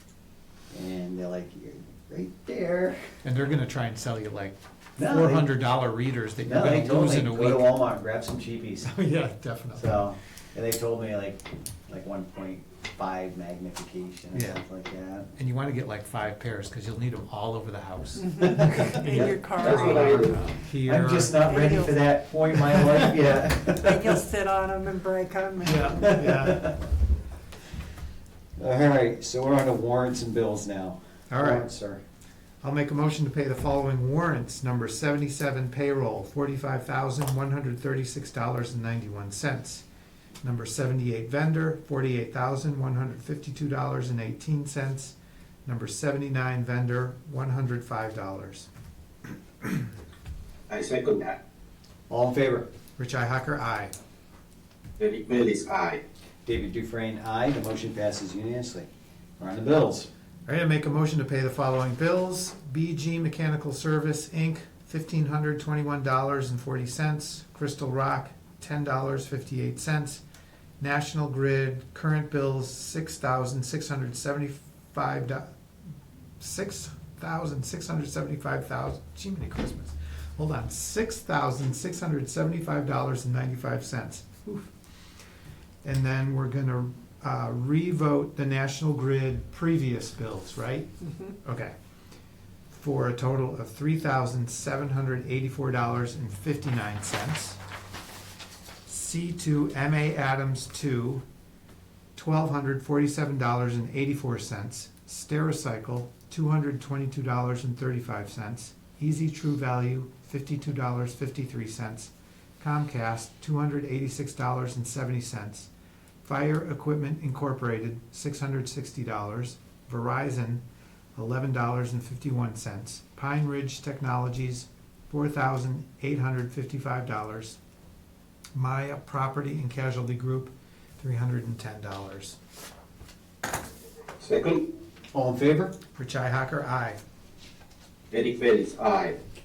And they're like, you're right there. And they're gonna try and sell you like No, they- four hundred dollar readers that you're No, they gonna told lose me, in a go week. to Walmart, grab some cheapies. Yeah, definitely. So, and they told me like, like one point five magnification or Yeah. something like that. And you wanna get like five pairs, cause you'll need them all over the house. In your car. That's what I do. Here. Mm-hmm. I'm just not ready for that point in my life And you'll yet. sit on them and break them. Yeah, yeah. All right, so we're on to warrants and bills now. All right. Warrants, Sir. I'll make a motion to pay the following warrants. Number seventy-seven payroll, forty-five thousand, one hundred thirty-six dollars and ninety-one cents. Number seventy-eight vendor, forty-eight thousand, one hundred fifty-two dollars and eighteen cents. Number seventy-nine vendor, one hundred five dollars. I second that. All in favor? Rich I. Hacker, aye. Eric Bellis, aye. David Dufresne, aye. The motion passes unanimously. We're on the bills. All right, I make a motion to pay the following bills. BG Mechanical Service, Inc., fifteen hundred twenty-one dollars and forty cents. Crystal Rock, ten dollars fifty-eight cents. National Grid, current bills, six thousand six hundred seventy-five six thousand six hundred seventy-five thousand, gee, many Christmas. Hold on, six thousand six hundred seventy-five dollars and ninety-five cents. And then we're gonna uh, revote the National Grid previous bills, right? Mhm. Okay. For a total of three thousand seven hundred eighty-four dollars and fifty-nine cents. C two MA Adams two, twelve hundred forty-seven dollars and eighty-four cents. Stericycle, two hundred twenty-two dollars and thirty-five cents. Easy True Value, fifty-two dollars fifty-three cents. Comcast, two hundred eighty-six dollars and seventy cents. Fire Equipment Incorporated, six hundred sixty dollars. Verizon, eleven dollars and fifty-one cents. Pine Ridge Technologies, four thousand eight hundred fifty-five dollars. Maya Property and Casualty Group, three hundred and ten dollars. Second, All in favor? Richi Hacker, aye. Eric Bellis, aye.